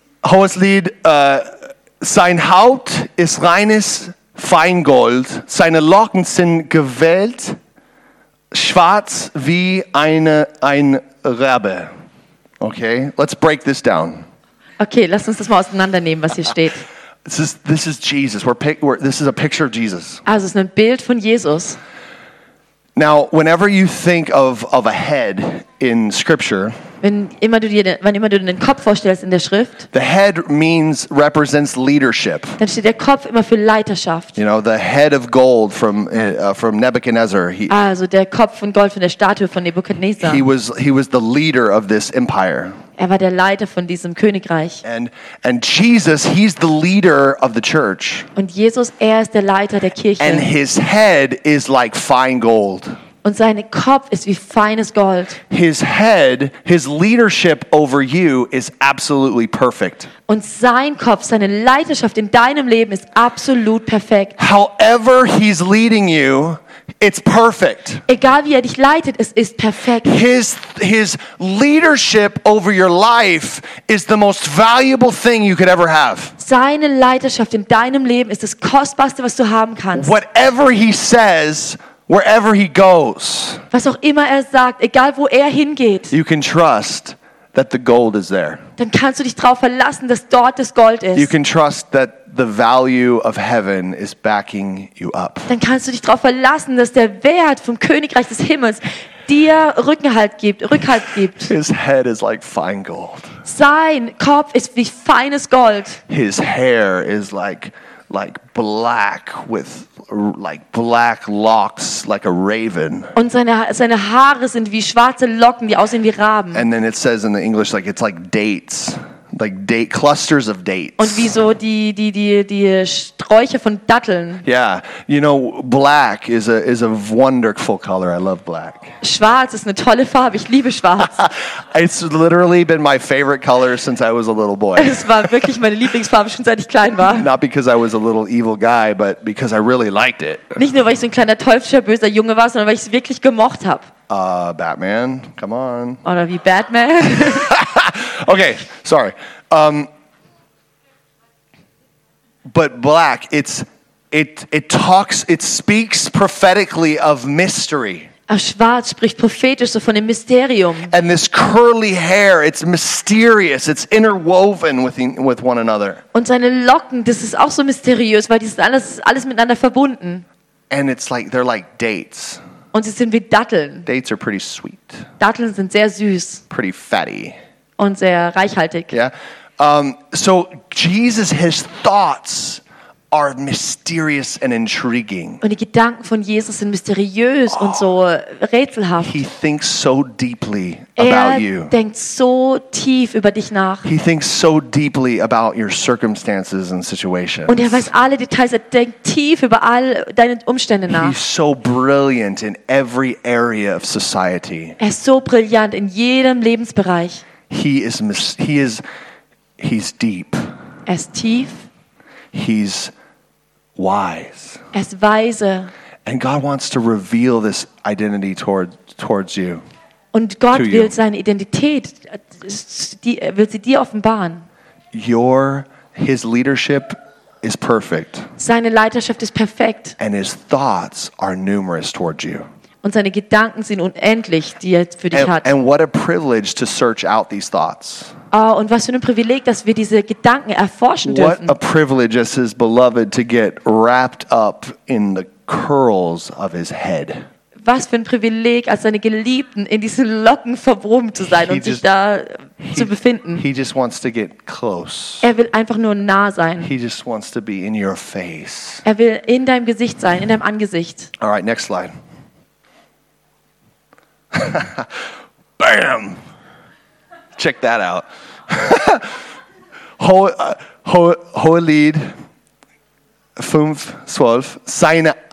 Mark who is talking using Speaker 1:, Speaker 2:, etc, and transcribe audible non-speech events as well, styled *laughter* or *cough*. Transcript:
Speaker 1: hohes Lied. Uh, sein Haupt ist reines Feingold. Seine Locken sind gewellt, schwarz wie eine, ein Rabe. Okay, let's break this down.
Speaker 2: Okay, lasst uns das mal auseinandernehmen, was hier steht.
Speaker 1: This is, this is Jesus. We're, pic- we're, this is a picture of Jesus.
Speaker 2: Also es ist ein Bild von Jesus.
Speaker 1: Now, whenever you think of, of a head in Scripture,
Speaker 2: Wenn immer du dir, den- wann immer du dir den Kopf vorstellst in der Schrift,
Speaker 1: the head means represents leadership.
Speaker 2: dann steht der Kopf immer für Leiterschaft.
Speaker 1: You know, the head of gold from, uh, uh, from Nebuchadnezzar. He,
Speaker 2: Also der Kopf von Gold von der Statue von
Speaker 1: he,
Speaker 2: Nebukadnezar.
Speaker 1: was, he was the leader of this empire.
Speaker 2: Er war der Leiter von diesem Königreich.
Speaker 1: And, and Jesus, he's the leader of the church.
Speaker 2: Und Jesus, er ist der Leiter der
Speaker 1: And
Speaker 2: Kirche.
Speaker 1: his head is like fine gold.
Speaker 2: Und sein Kopf ist wie feines Gold.
Speaker 1: His head, his leadership over you is absolutely perfect.
Speaker 2: Und sein Kopf, seine Leiterschaft in deinem Leben ist absolut perfekt.
Speaker 1: However, he's leading you, it's perfect.
Speaker 2: Egal wie er dich leitet, es ist perfekt.
Speaker 1: His, his leadership over your life is the most valuable thing you could ever have.
Speaker 2: Seine Leiterschaft in deinem Leben ist das Kostbarste, was du haben kannst.
Speaker 1: Whatever he says, wherever he goes,
Speaker 2: Was auch immer er sagt, egal wo er hingeht,
Speaker 1: you can trust that the gold is there.
Speaker 2: dann kannst du dich darauf verlassen, dass dort das Gold
Speaker 1: You
Speaker 2: ist.
Speaker 1: can trust that the value of heaven is backing you up.
Speaker 2: Dann kannst du dich darauf verlassen, dass der Wert vom Königreich des Himmels dir Rückenhalt gibt, Rückhalt gibt.
Speaker 1: His head is like fine gold.
Speaker 2: Sein Kopf ist wie feines Gold.
Speaker 1: his hair is like like black with r- like black locks like a raven
Speaker 2: Und seine, seine Haare sind wie schwarze Locken, die aussehen wie Raben.
Speaker 1: and then it says in the english like it's like dates like date clusters of dates
Speaker 2: Und wie so die, die, die, die Sträucher von Datteln.
Speaker 1: yeah you know black is a is a wonderful color i love black
Speaker 2: Schwarz ist eine tolle Farbe, ich liebe schwarz.
Speaker 1: it's literally been my favorite color since i was a little boy
Speaker 2: Es war wirklich meine Lieblingsfarbe, schon seit ich klein war.
Speaker 1: not because i was a little evil guy but because i really liked it
Speaker 2: Nicht nur, weil ich so ein kleiner teuflischer, böser Junge war, sondern weil ich es wirklich gemocht habe.
Speaker 1: uh batman come on
Speaker 2: Oder wie Batman.
Speaker 1: Okay, sorry. Um, but black, it's it it talks it speaks prophetically of mystery.
Speaker 2: Aber schwarz spricht prophetisch so von dem Mysterium.
Speaker 1: And this curly hair, it's mysterious. It's interwoven with, in- with one another.
Speaker 2: Und seine Locken, das ist auch so mysteriös, weil die sind alles, alles miteinander verbunden.
Speaker 1: And it's like they're like dates.
Speaker 2: Und sie sind wie Datteln.
Speaker 1: Dates are pretty sweet,
Speaker 2: Datteln sind sehr süß
Speaker 1: pretty fatty.
Speaker 2: und sehr reichhaltig.
Speaker 1: Yeah. Um, so Jesus, his thoughts are mysterious and intriguing.
Speaker 2: Und die Gedanken von Jesus sind mysteriös und so rätselhaft.
Speaker 1: He thinks so deeply
Speaker 2: Er
Speaker 1: about you.
Speaker 2: denkt so tief über dich nach.
Speaker 1: He thinks so deeply about your circumstances and situations.
Speaker 2: Und er weiß alle Details, er denkt tief über all deine Umstände
Speaker 1: He's
Speaker 2: nach.
Speaker 1: so brilliant in every area of society.
Speaker 2: Er ist so brillant in jedem Lebensbereich.
Speaker 1: He is mis- he is he's deep.
Speaker 2: Er ist tief,
Speaker 1: He's wise.
Speaker 2: er ist weise.
Speaker 1: And God wants to reveal this identity toward towards you.
Speaker 2: Und Gott
Speaker 1: To you.
Speaker 2: will seine Identität, äh, die, er will sie dir offenbaren.
Speaker 1: Your his leadership is perfect
Speaker 2: Seine Leiterschaft ist perfekt
Speaker 1: and his thoughts are numerous towards you.
Speaker 2: und seine Gedanken sind unendlich, die er für dich
Speaker 1: And,
Speaker 2: hat.
Speaker 1: and what a privilege to search out these thoughts.
Speaker 2: Ah, und was für ein Privileg, dass wir diese Gedanken erforschen dürfen.
Speaker 1: What a privilege as his beloved to get wrapped up in the curls of his head.
Speaker 2: Was für ein Privileg, als seine Geliebten in diesen Locken verwoben zu sein
Speaker 1: He
Speaker 2: und sich
Speaker 1: just-
Speaker 2: da zu befinden.
Speaker 1: He just wants to get close.
Speaker 2: Er will einfach nur nah sein.
Speaker 1: He just wants to be in your face.
Speaker 2: Er will in deinem Gesicht sein, in deinem Angesicht.
Speaker 1: All right, next slide. *laughs* Bam! Check that out. *laughs* Ho, uh, ho, hohe Lied 5, 12. Seine